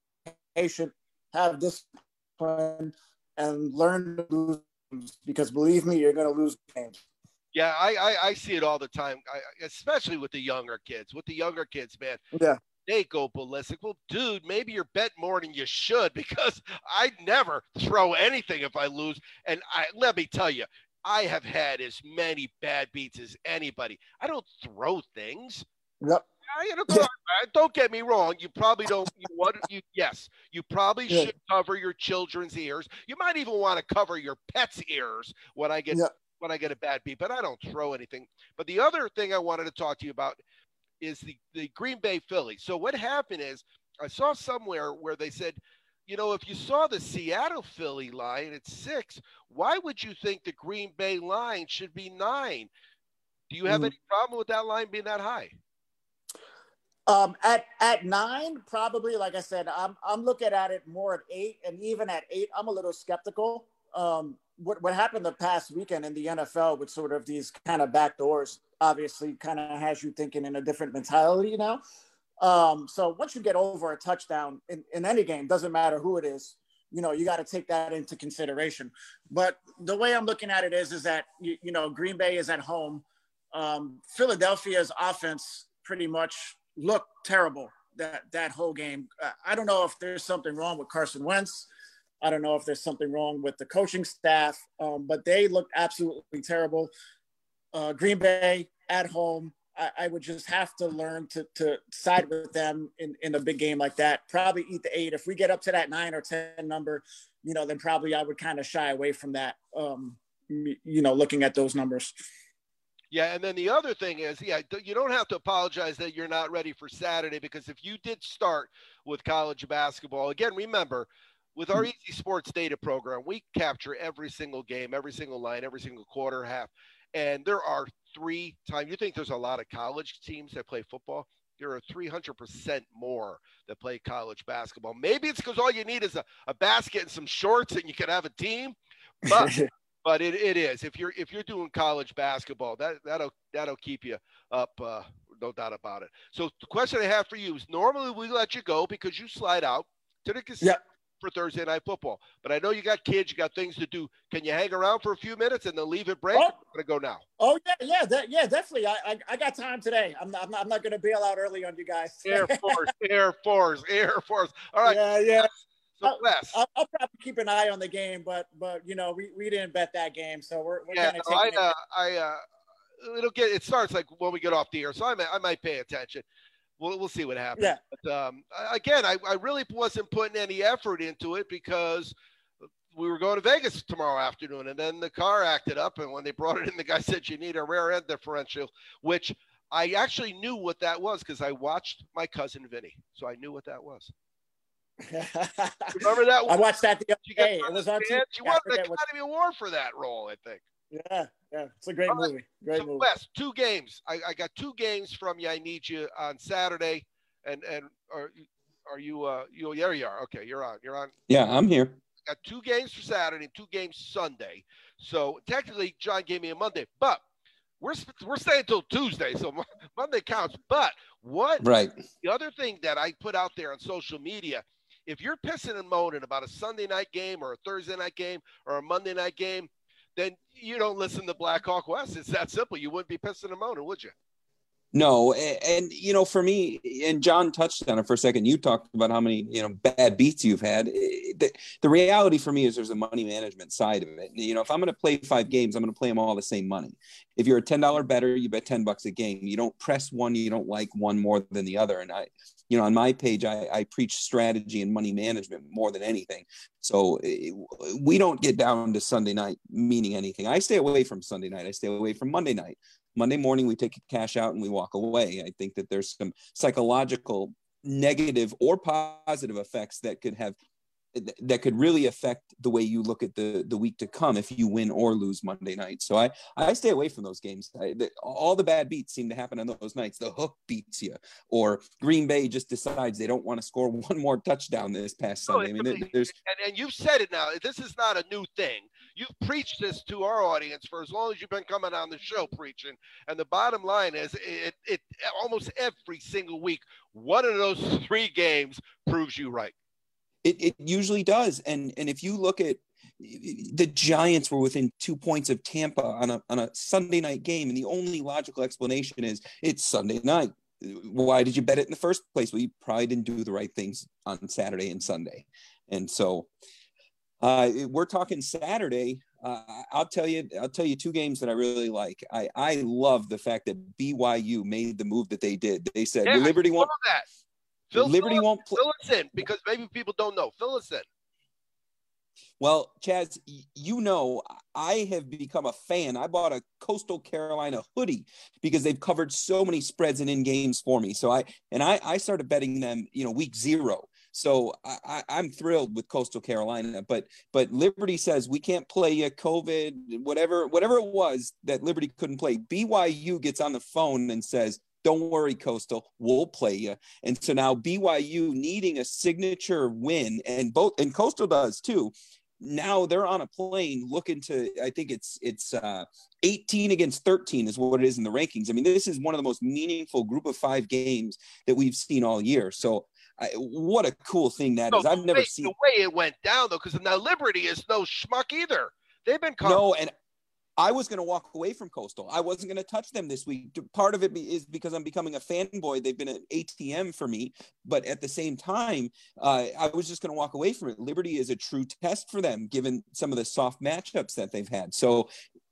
patient, have discipline and learn to lose because believe me, you're going to lose games. Yeah, I, I, I see it all the time, I, especially with the younger kids. With the younger kids, man. Yeah. They go ballistic. Well, dude, maybe you're bet more than you should because I never throw anything if I lose. And I let me tell you, I have had as many bad beats as anybody. I don't throw things. Yep. I, don't, don't get me wrong. You probably don't. You what? You yes. You probably yeah. should cover your children's ears. You might even want to cover your pet's ears when I get when I get a bad beat, but I don't throw anything. But the other thing I wanted to talk to you about is the, the Green Bay Phillies. So what happened is I saw somewhere where they said, you know, if you saw the Seattle Philly line at six, why would you think the Green Bay line should be nine? Do you have mm. any problem with that line being that high? Um, at at nine, probably like I said, I'm I'm looking at it more at eight, and even at eight, I'm a little skeptical. Um, what what happened the past weekend in the NFL with sort of these kind of back doors obviously kind of has you thinking in a different mentality now. Um, so once you get over a touchdown in, in any game, doesn't matter who it is, you know, you got to take that into consideration. But the way I'm looking at it is, is that you, you know Green Bay is at home. Um, Philadelphia's offense pretty much looked terrible that that whole game. I don't know if there's something wrong with Carson Wentz. I don't know if there's something wrong with the coaching staff, um, but they looked absolutely terrible. Uh, Green Bay at home. I, I would just have to learn to to side with them in in a big game like that. Probably eat the eight. If we get up to that nine or ten number, you know, then probably I would kind of shy away from that. Um, you know, looking at those numbers. Yeah, and then the other thing is, yeah, you don't have to apologize that you're not ready for Saturday because if you did start with college basketball, again, remember, with our Easy Sports Data program, we capture every single game, every single line, every single quarter, half, and there are three times. You think there's a lot of college teams that play football? There are 300% more that play college basketball. Maybe it's because all you need is a, a basket and some shorts and you can have a team. But but it, it is if you're if you're doing college basketball that that'll that'll keep you up uh, no doubt about it so the question i have for you is normally we let you go because you slide out to the casino yep. For thursday night football. But i know you got kids you got things to do. Can you hang around for a few minutes and then leave it break? Oh. i'm gonna go now. Oh yeah yeah that, yeah definitely. I, I, I got time today. I'm not i'm not, I'm not gonna bail out early on you guys. Air force air force air force. All right. Yeah yeah. So I'll, I'll, probably keep an eye on the game, but but you know we, we didn't bet that game, so we're, we're yeah. no, I uh, I uh, it'll get it starts like when we get off the air, so I might I might pay attention. We'll we'll see what happens. Yeah. But um, again, I I really wasn't putting any effort into it because we were going to Vegas tomorrow afternoon, and then the car acted up, and when they brought it in, the guy said you need a rear end differential, which I actually knew what that was because I watched my cousin Vinny, so I knew what that was. Remember that? I watched that the other day. It was on TV. She won an Academy. Award for that role, I think. Yeah, yeah, it's a great All movie. Great so movie. Wes, two games. I, I, got two games from you. I need you on Saturday, and and are are you uh you there you are? Okay, you're on. You're on. Yeah, I'm here. Got two games for Saturday two games Sunday. So technically, John gave me a Monday, but we're we're staying till Tuesday, so Monday counts. But what? Right. The other thing that I put out there on social media if you're pissing and moaning about a Sunday night game or a Thursday night game or a Monday night game, then you don't listen to Black Hawk Wes. It's that simple. You wouldn't be pissing and moaning, would you? No, and, and, you know, for me, and John touched on it for a second. You talked about how many you know bad beats you've had. The, the reality for me is there's a money management side of it. You know, if I'm going to play five games, I'm going to play them all the same money. If you're a ten dollar bettor, you bet ten bucks a game. You don't press one you don't like one more than the other. And I, you know, on my page, I, I preach strategy and money management more than anything. So eh, we don't get down to Sunday night meaning anything. I stay away from Sunday night. I stay away from Monday night. Monday morning, we take cash out and we walk away. I think that there's some psychological negative or positive effects that could have that could really affect the way you look at the the week to come if you win or lose Monday night. So I I stay away from those games. I, the, all the bad beats seem to happen on those nights. The hook beats you, or Green Bay just decides they don't want to score one more touchdown this past Sunday. I mean, there's and, and you've said it now. This is not a new thing. You've preached this to our audience for as long as you've been coming on the show preaching. And the bottom line is, it it almost every single week, one of those three games proves you right. It, it usually does. And and if you look at the Giants were within two points of Tampa on a on a Sunday night game, and the only logical explanation is it's Sunday night. Why did you bet it in the first place? Well, you probably didn't do the right things on Saturday and Sunday, and so uh, we're talking Saturday. Uh, I'll tell you, I'll tell you two games that I really like. I I love the fact that BYU made the move that they did. They said yeah, Liberty won't. That. Phil, Liberty fill, won't play. Fill us in because maybe people don't know. Fill us in. Well, Chaz, you know, I have become a fan. I bought a Coastal Carolina hoodie because they've covered so many spreads and in games for me. So I and I, I started betting them, you know, week zero. So I, am thrilled with Coastal Carolina, but but Liberty says we can't play a COVID, whatever whatever it was that Liberty couldn't play. BYU gets on the phone and says don't worry, Coastal, we'll play you. And so now BYU needing a signature win, and both and Coastal does too. Now they're on a plane looking to. I think it's it's uh, 18 against 13 is what it is in the rankings. I mean, this is one of the most meaningful group of five games that we've seen all year. So I, what a cool thing that is. I've never way, seen the way it went down though, because now Liberty is no schmuck either. They've been caught. no, and I was going to walk away from Coastal. I wasn't going to touch them this week. Part of it is because I'm becoming a fanboy. They've been an ATM for me, but at the same time, uh, I was just going to walk away from it. Liberty is a true test for them, given some of the soft matchups that they've had. So,